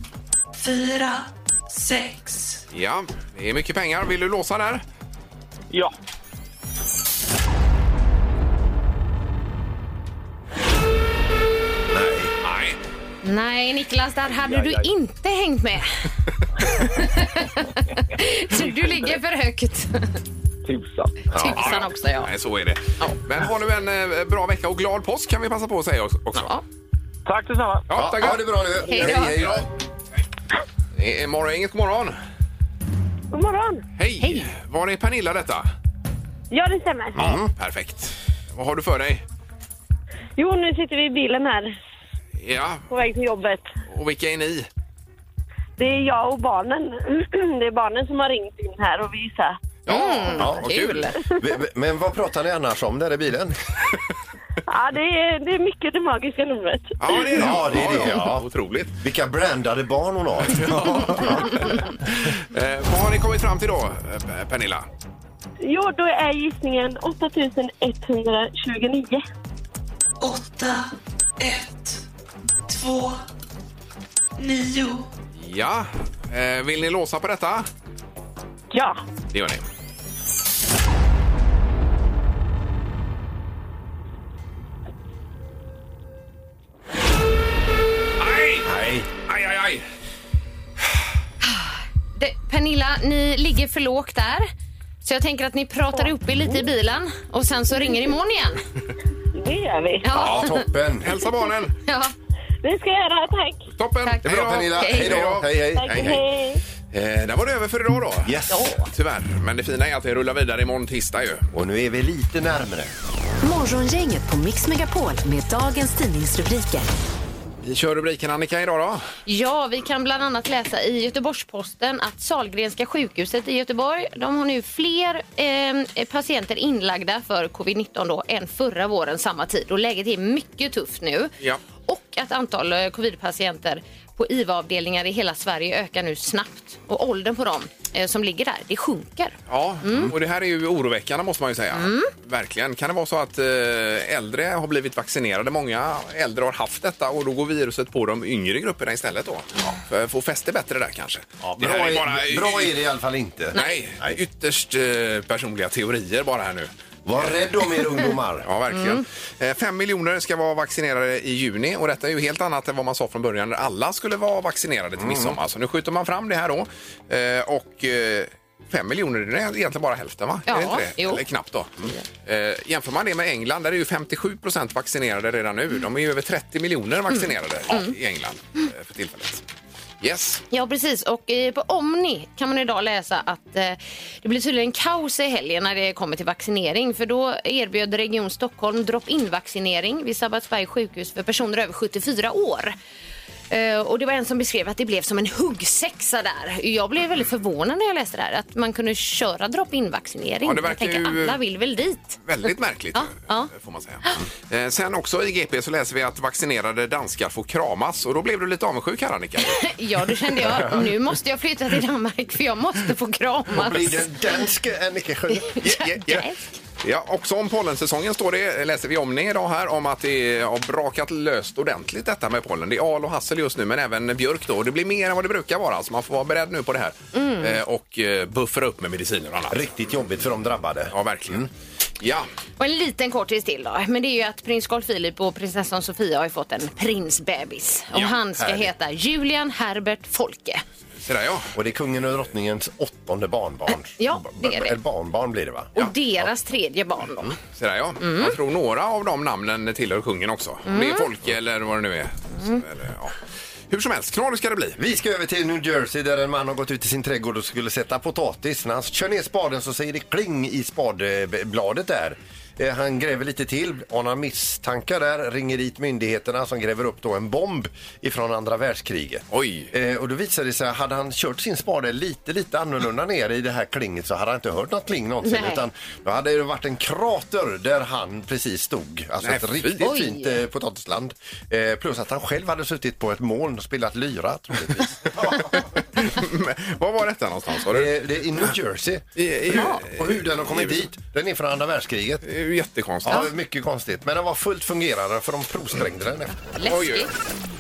fyra, sex. Ja, det är mycket pengar. Vill du låsa där? Ja. Nej. Nej, Niklas, där hade du inte hängt med. Så du ligger för högt. Tusan. Tusan också, ja. Nej, så är det. Men ha nu en eh, bra vecka och glad påsk kan vi passa på att säga också. ja. Tack detsamma. Ja, Ja, tack. ha det bra nu! Hej då. Eh, Morgon, inget god morgon. God morgon! Hej. Var är Pernilla detta? Ja, det stämmer. Mm, perfekt. Vad har du för dig? Jo, nu sitter vi i bilen här Ja, på väg till jobbet. och vilka är ni? Det är jag och barnen. Det är barnen som har ringt in här och visat. Ja, Ja, vad Kul! Men- Men vad pratar ni annars om där i bilen? Ja, det är, det är mycket det magiska numret. Ja, det är det. Ja, det är det, ja. Otroligt. Vilka brandade barn hon har! Eh, vad har ni kommit fram till då, eh, Pernilla? Jo, då är gissningen 8129. åtta, ett, två, nio, Ja, eh, vill ni låsa på detta? Ja. Det gör ni. Aj! Nej, Aj, aj, aj! Det, Pernilla, ni ligger för lågt där. Så jag tänker att ni pratar upp er lite i bilen och sen så ringer imorgon igen. Det gör vi. Ja, toppen! Hälsa barnen! ja. Det ska jag göra. Tack. Toppen! Tack. Det är bra Pernilla, hej då! Hej hej! Tack. Hej, Hej, hej. hej. Eh, där var det över för idag då. Yes! Tyvärr, men det fina är att det rullar vidare imorgon tisdag ju. Och nu är vi lite närmare. Morgongänget på Mix Megapol med dagens tidningsrubriker. Vi kör rubriken Annika idag då. ja, vi kan bland annat läsa i Göteborgs-Posten att Sahlgrenska sjukhuset i Göteborg, de har nu fler eh, patienter inlagda för covid-19 då än förra våren samma tid. Och läget är mycket tufft nu. Ja. Och att antal eh, covid-patienter på IVA-avdelningar i hela Sverige ökar nu snabbt. Och åldern på dem eh, som ligger där, det sjunker. Ja, Mm. och det här är ju oroväckande måste man ju säga. Verkligen. Kan det vara så att eh, äldre har blivit vaccinerade? Många äldre har haft detta och då går viruset på de yngre grupperna istället då. För att få fäste bättre där kanske. Bra det här är, bra är det i alla fall inte. Nej, ytterst eh, personliga teorier bara här nu. Var rädd om er ungdomar! Ja, verkligen. Mm. Eh, Fem miljoner ska vara vaccinerade i juni och detta är ju helt annat än vad man sa från början när alla skulle vara vaccinerade Mm. till midsommar. Så nu skjuter man fram det här då. Eh, Och eh, fem miljoner, det är egentligen bara hälften va? Ja, är det inte det? jo. Eller knappt då. Eh, Jämför man det med England där är ju 57 procent vaccinerade redan nu. De är ju över 30 miljoner Mm. vaccinerade i England eh, för tillfället. Yes. Ja, precis. Och eh, på Omni kan man idag läsa att eh, det blir tydligen kaos i helgen när det kommer till vaccinering. För då erbjöd Region Stockholm drop-in-vaccinering vid Sabbatsbergs sjukhus för personer över 74 år. Eh, Och det var en som beskrev att det blev som en huggsexa där. Jag blev väldigt förvånad när jag läste det här, att man kunde köra drop-in-vaccinering. Ja, det verkar jag tänker, ju- alla vill väl dit? Väldigt märkligt, Ja, ja. får man säga. Eh, Sen också i GP så läser vi att vaccinerade danskar får kramas och då blev du lite avundsjuk här Annika. Ja, då kände jag, nu måste jag flytta till Danmark för jag måste få kramas. Blir det danske Annika Sjö? Ja, ja, ja. Ja, också om pollensäsongen står det, läser vi om det idag här, om att det har brakat löst ordentligt detta med pollen. Det är al och hassel just nu, men även björk då. Och Det blir mer än vad det brukar vara, så man får vara beredd nu på det här. Eh, och eh, buffra upp med mediciner och annat. Mm. Riktigt Mm. jobbigt för de drabbade. Ja, verkligen. Ja, Och en liten kortis till då. Men det är ju att prins Carl Philip och prinsessan Sofia har ju fått en prinsbebis. Och Ja, han ska härligt. heta Julian Herbert Folke. se där ja. Och det är kungen och drottningens åttonde barnbarn. Ja, det är det. Eller barnbarn blir det va? Och deras tredje barn då. Se där, ja. Mm. Jag tror några av de namnen tillhör kungen också. Om det är Folke eller vad det nu är. Så, Mm. eller, ja. Hur som helst, knorr ska det bli. Vi ska över till New Jersey där en man har gått ut i sin trädgård och skulle sätta potatis. När han kör ner spaden så säger det kling i spadbladet där. Eh, Han gräver lite till, anar misstankar där, ringer dit myndigheterna som gräver upp då en bomb ifrån andra världskriget. Oj. Eh, och då visade det sig, hade han kört sin spade lite, lite annorlunda ner i det här klinget så hade han inte hört något kling någonsin. Nej. Utan då hade det varit en krater där han precis stod. Alltså Nej, ett fy. riktigt Oj. fint eh, potatisland. Eh, plus att han själv hade suttit på ett moln och spelat lyra troligtvis. Var var detta någonstans? Var det? Eh, det är i New Jersey. I- i- ja, och hur den har kommit i- dit, den är från andra världskriget. Det är ju jättekonstigt. Ja, mycket konstigt. Men den var fullt fungerande för de provsprängde den efter. Oj, Läskigt.